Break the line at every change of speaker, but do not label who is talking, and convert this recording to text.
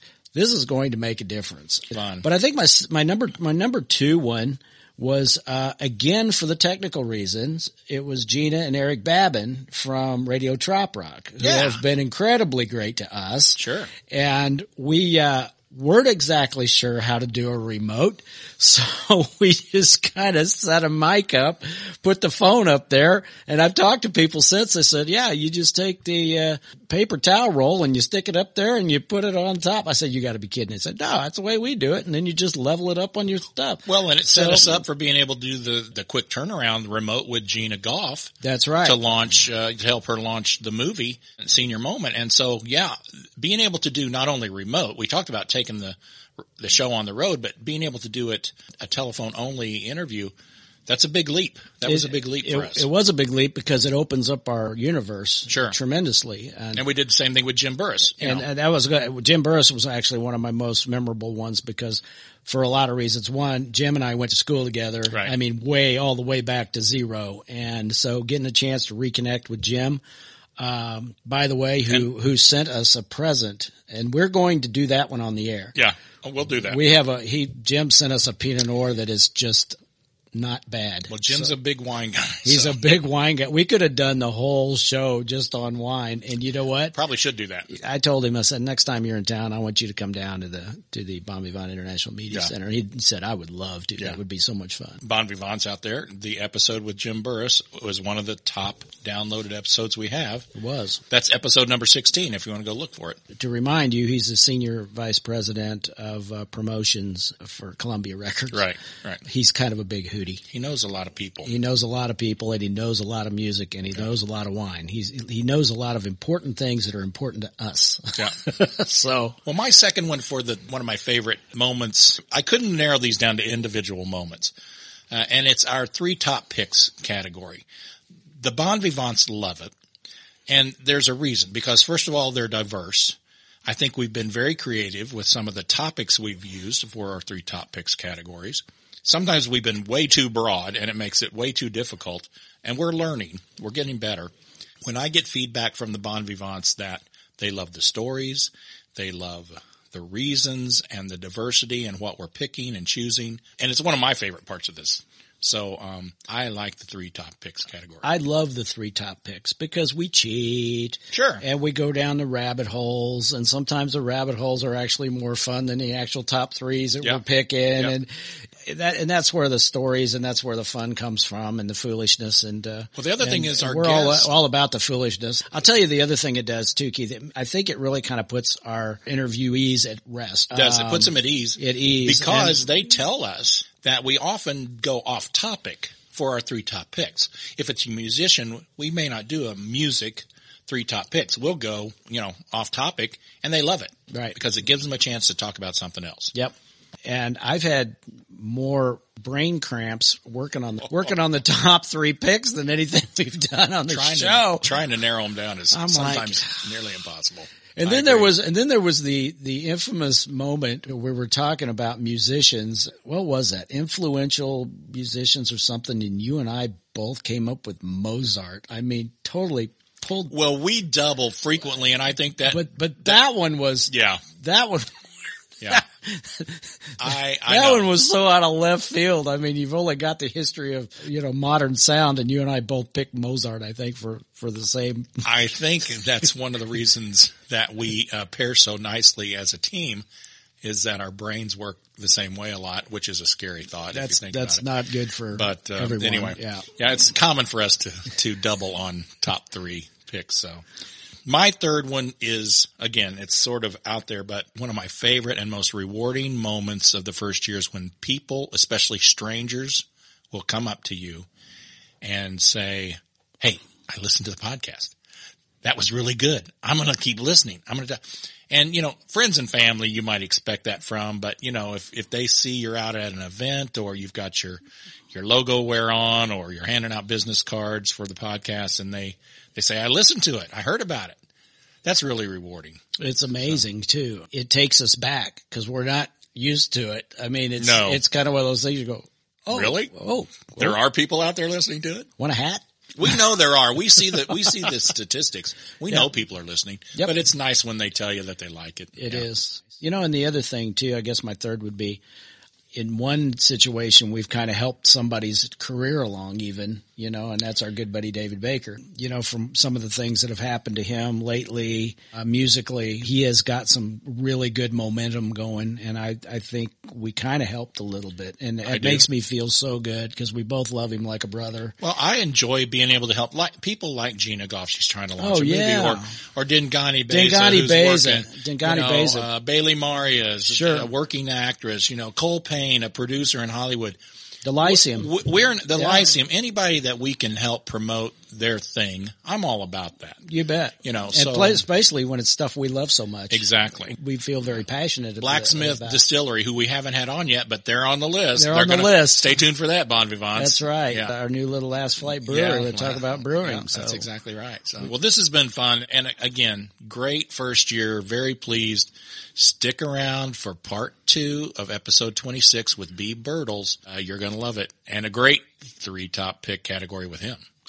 this is going to make a difference.
Fun.
But I think my, my number, my number two one was, uh, again, for the technical reasons, it was Gina and Eric Babin from Radio Trop Rock who
yeah.
have been incredibly great to us.
Sure.
And we, uh, weren't exactly sure how to do a remote. So we just kind of set a mic up, put the phone up there. And I've talked to people since they said, yeah, you just take the uh, paper towel roll and you stick it up there and you put it on top. I said, you got to be kidding. They said, no, that's the way we do it. And then you just level it up on your stuff.
Well, and it set so, us up for being able to do the, the quick turnaround remote with Gina Goff.
That's right.
To launch, uh, to help her launch the movie senior moment. And so, yeah, being able to do not only remote, we talked about taking the the show on the road, but being able to do it a telephone only interview, that's a big leap. That
it,
was a big leap
it,
for us.
It was a big leap because it opens up our universe
sure.
tremendously.
And, and we did the same thing with Jim Burris.
And, and, that was good. Jim Burris was actually one of my most memorable ones because for a lot of reasons. One, Jim and I went to school together.
Right.
I mean, way all the way back to zero. And so getting a chance to reconnect with Jim um, by the way, who, who sent us a present, and we're going to do that one on the air.
Yeah, oh, we'll do that.
We have a he Jim sent us a Pinot Noir that is just not bad.
well, Jim's a big wine guy.
He's
so
a big wine guy. We could have done the whole show just on wine, and you know what?
probably should do that.
I told him, I said, next time you're in town, I want you to come down to the to the Bon Vivant International Media
Yeah.
Center. He said, I would love to. That would be so much fun.
Bon Vivant's out there. The episode with Jim Burris was one of the top downloaded episodes we have.
It was.
That's episode number 16 if you want to go look for it.
To remind you, he's the senior vice president of uh, promotions for Columbia Records.
Right, right.
He's kind of a big hootie.
He knows a lot of people.
He knows a lot of people and he knows a lot of music and he knows a lot of wine. He's, he knows a lot of important things that are important to us.
Yeah.
so
Well, my second one for the one of my favorite moments, I couldn't narrow these down to individual moments. Uh, and it's our three top picks category. The bon vivants love it. And there's a reason because first of all, they're diverse. I think we've been very creative with some of the topics we've used for our three top picks categories. Sometimes we've been way too broad and it makes it way too difficult and we're learning. We're getting better. When I get feedback from the Bon Vivants that they love the stories, they love the reasons and the diversity and what we're picking and choosing. And it's one of my favorite parts of this. So, um, I like the three top picks category.
I love the three top picks because we cheat.
Sure.
And we go down the rabbit holes and sometimes the rabbit holes are actually more fun than the actual top threes that
Yeah.
we're picking. And that, and that's where the stories and that's where the fun comes from and the foolishness. And, uh,
Well, the other
and-
thing is
and
our
we're all,
guests-
all about the foolishness. I'll tell you the other thing it does too, Keith. It- I think it really kind of puts our interviewees at rest.
does. it
Um,
puts them at ease.
at ease.
because they tell us that we often go off topic for our three top picks. If it's a musician, we may not do a music three top picks. We'll go, you know, off topic and they love it.
Right.
Because it gives them a chance to talk about something else.
Yep. And I've had more brain cramps working on the, working on the top three picks than anything we've done on the
Trying
show.
to, trying to narrow them down is
I'm like-
sometimes nearly impossible.
and
I
then there
agree.
was, and then there was the, the infamous moment where we're talking about musicians. What was that? Influential musicians or something. And you and I both came up with Mozart. I mean, totally pulled,
well, we double frequently and I think that,
but, but that one was,
yeah,
that one,
yeah. I, I
that
know.
one was so out of left field. I mean, you've only got the history of, you know, modern sound and you and I both picked Mozart, I think, for, for the same.
I think that's one of the reasons that we uh, pair so nicely as a team is that our brains work the same way a lot, which is a scary thought.
That's,
if you think
that's
about
not good for
It. But uh,
everyone.
anyway,
Yeah.
it's common for us to to double on top three picks. So my third one is again, it's sort of out there, but one of my favorite and most rewarding moments of the first year is when people, especially strangers, will come up to you and say, Hey, I listened to the podcast. That was really good. I'm going to keep listening. I'm going to, and you know, friends and family, you might expect that from, but you know, if, if they see you're out at an event or you've got your, your logo wear on or you're handing out business cards for the podcast and they, they say, I listened to it. I heard about it. That's really rewarding.
It's amazing too. It takes us back because we're not used to it. I mean, it's,
No.
it's kind of one of those things you go, Oh,
Really?
Oh,
There are people out there listening to it.
want a hat?
We know there are. We see that. We see the statistics. We know people are listening,
Yep.
but it's nice when they tell you that they like it.
It
Yeah.
is, You know, and the other thing too, I guess my third would be in one situation, we've kind of helped somebody's career along even, you know, and that's our good buddy David Baker, you know, from some of the things that have happened to him lately, uh, musically, he has got some really good momentum going. And I, I think we kind of helped a little bit and it
do.
makes me feel so good because we both love him like a brother.
Well, I enjoy being able to help like people like Gina Goff. She's trying to launch
Oh,
a
yeah.
movie, or or Dingani Beza,
Dingani
who's
Beza.
working,
Dingani
you know,
Beza.
uh, Bailey Marias,
Sure.
a working actress. You know, Cole Payne, a producer in Hollywood.
The Lyceum.
W- We're in the
Yeah.
Lyceum. Anybody that we can help promote their thing, I'm all about that.
You bet.
You know,
and
so-
pla- especially when it's stuff we love so much.
Exactly.
We feel very passionate about
Blacksmith
about.
Distillery, who we haven't had on yet, but they're on the list.
They're on the
gonna-
list.
Stay tuned for that, Bon Vivants.
That's right.
Yeah.
Our new little last flight brewery
Yeah,
that talk
wow.
about brewing.
Yeah,
so
That's exactly right. So, well, this has been fun. And uh, again, great first year. Very pleased. Stick around for part two of episode 26 with B. Birtles. Uh, you're going to love it. And a great three top pick category with him.